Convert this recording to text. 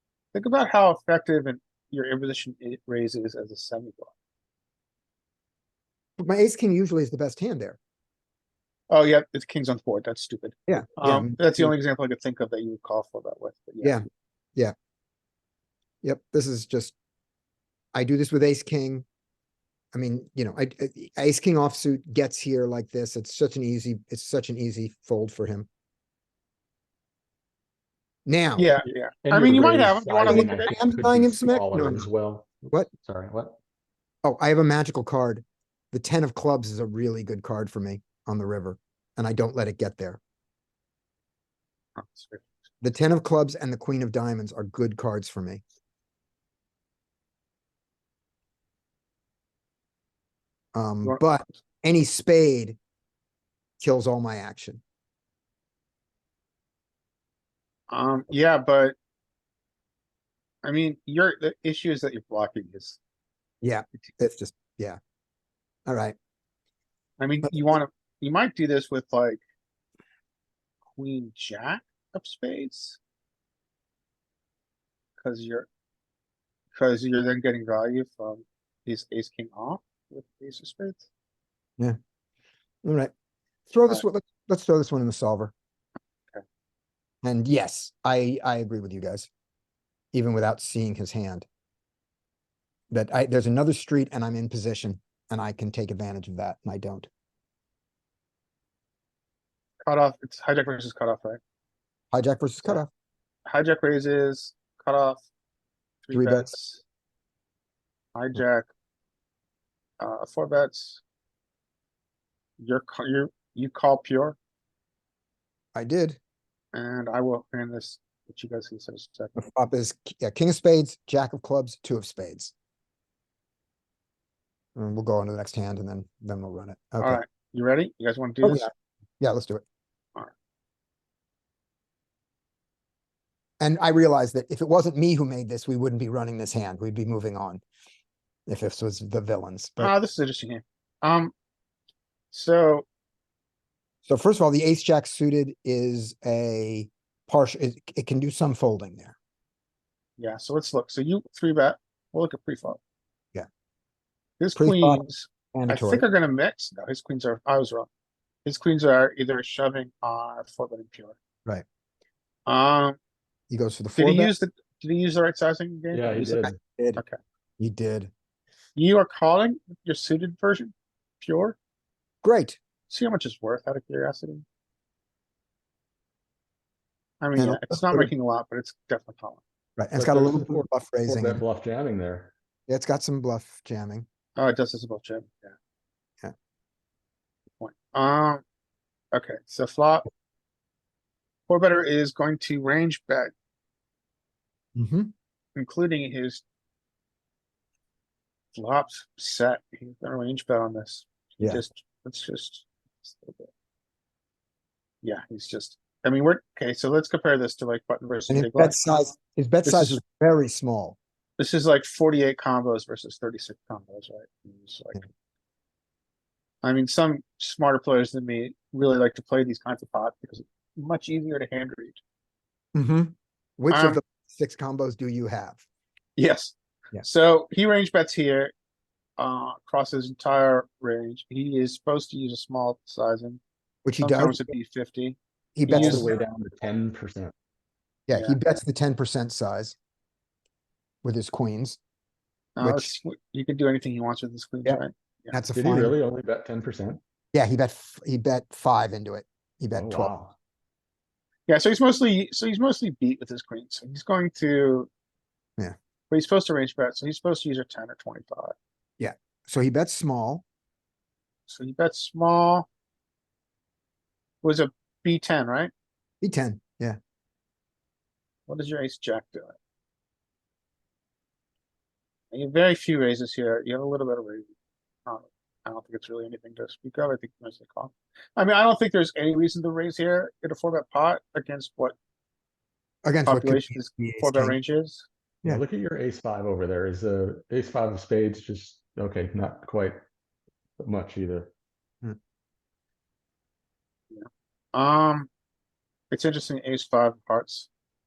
Think about how effective and your imposition i- raise is as a semi block. But My ace king usually is the best hand there. Oh, yeah, it's kings on board. That's stupid. Yeah. yeah, Um, that's the only example I could think of that you would call for that with, but yeah. Yeah. Yep, this is just. I do this with ace king. I mean, you know, I, I- ace king offsuit gets here like this. It's such an easy, it's such an easy fold for him. Now, Yeah, yeah. I mean, you might have him. You wanna look at it? I'm buying him some ec- no, smaller no. as well. What? Sorry, what? oh, I have a magical card. The ten of clubs is a really good card for me on the river, and I don't let it get there. Oh, that's great. The ten of clubs and the queen of diamonds are good cards for me. Um, You're- but any spade kills all my action. Um, yeah, but. I mean, your, the issue is that you're blocking his. Yeah, it's just, yeah. All right, I mean, But- you wanna, you might do this with like. Queen, jack of spades. Cause you're. Cause you're then getting value from his ace king off with ace of spades. all right. Throw this one, let's, let's throw this one in the solver. Okay. And yes, I, I agree with you guys. Even without seeing his hand. That I, there's another street and I'm in position and I can take advantage of that and I don't. Cut off, it's hijack versus cutoff, right? Hijack versus cutoff. Hijack raises, cutoff. Three Three bets. bets. Hijack. Uh, four bets. You're, ca- you're, you call pure I did. and I will hand this, what you guys can say in a second. The flop is k- yeah, king of spades, jack of clubs, two of spades. And we'll go on to the next hand and then, then we'll run it. Okay. Alright, you ready? You guys wanna do Oh, this? yeah. Yeah, let's do it. Alright. And I realize that if it wasn't me who made this, we wouldn't be running this hand. We'd be moving on. If this was the villains, but Ah, this is interesting here. Um, so, so first of all, the ace jack suited is a partial, it, it can do some folding there. yeah, so let's look. So you three bet, we'll look at pre-flop. Yeah. His Pre-flop, queens, I Mandatory. think are gonna mix. No, his queens are, I was wrong. His queens are either shoving or four betting pure. Right. Um, He goes for the did four he bet. use the, did he use the right sizing game? Yeah, he He's like, did. Did. okay. He did. You are calling your suited version pure? Great. See how much it's worth out of curiosity? I mean, And yeah, I'll it's not put it- making a lot, but it's definitely calling. Right. And it's But got a there's little some bit of bluff Four raising. bet in it. bluff jamming there. Yeah, It's got some bluff jamming. Oh, it does this about Jim, yeah. Yeah. Good Point. Um, okay, so flop. Four better is going to range bet, Mm-hmm. including his flops set. He's gonna range bet on this. He Yeah. Just, let's just. just a little bit. Yeah, he's just, I mean, we're, okay, so let's compare this to like button versus And his big blind. bet size, his bet This size is- is very small. This is like forty-eight combos versus thirty-six combos, right? And it's like- I mean, some smarter players than me really like to play these kinds of pots because it's much easier to hand read. Mm-hmm. Which Um, of the six combos do you have? Yes. Yeah. So he range bets here, uh, across his entire range. He is supposed to use a small sizing, Which he sometimes does. it'd be fifty. He he bets All uses- the the way down to ten percent. yeah, yeah. he bets the ten percent size with his queens. Uh, Which- it's- you can do anything he wants with this queen, Yeah. right? Yeah. That's a Did he fine. really only bet ten percent? Oh, Yeah, he bet f- he bet five into it. He Oh, bet twelve. Yeah, so he's mostly, so he's mostly beat with his queen, so he's going to. Yeah. But he's supposed to range bet, so he's supposed to use a ten or twenty-five. So he bets small. So you bet small. Was a B ten, right? He ten. Yeah. What is your ace jack doing? You have very few raises here. You have a little bit of raising. Um, I don't think it's really anything to speak of. I think mostly call. I mean, I don't think there's any reason to raise here in a four bet pot against what Against what could population be is the ace four bet king. range is. Yeah, Yeah. look at your ace five over there. Is uh ace five of spades just, okay, not quite much either. Um, it's interesting. Ace five of hearts.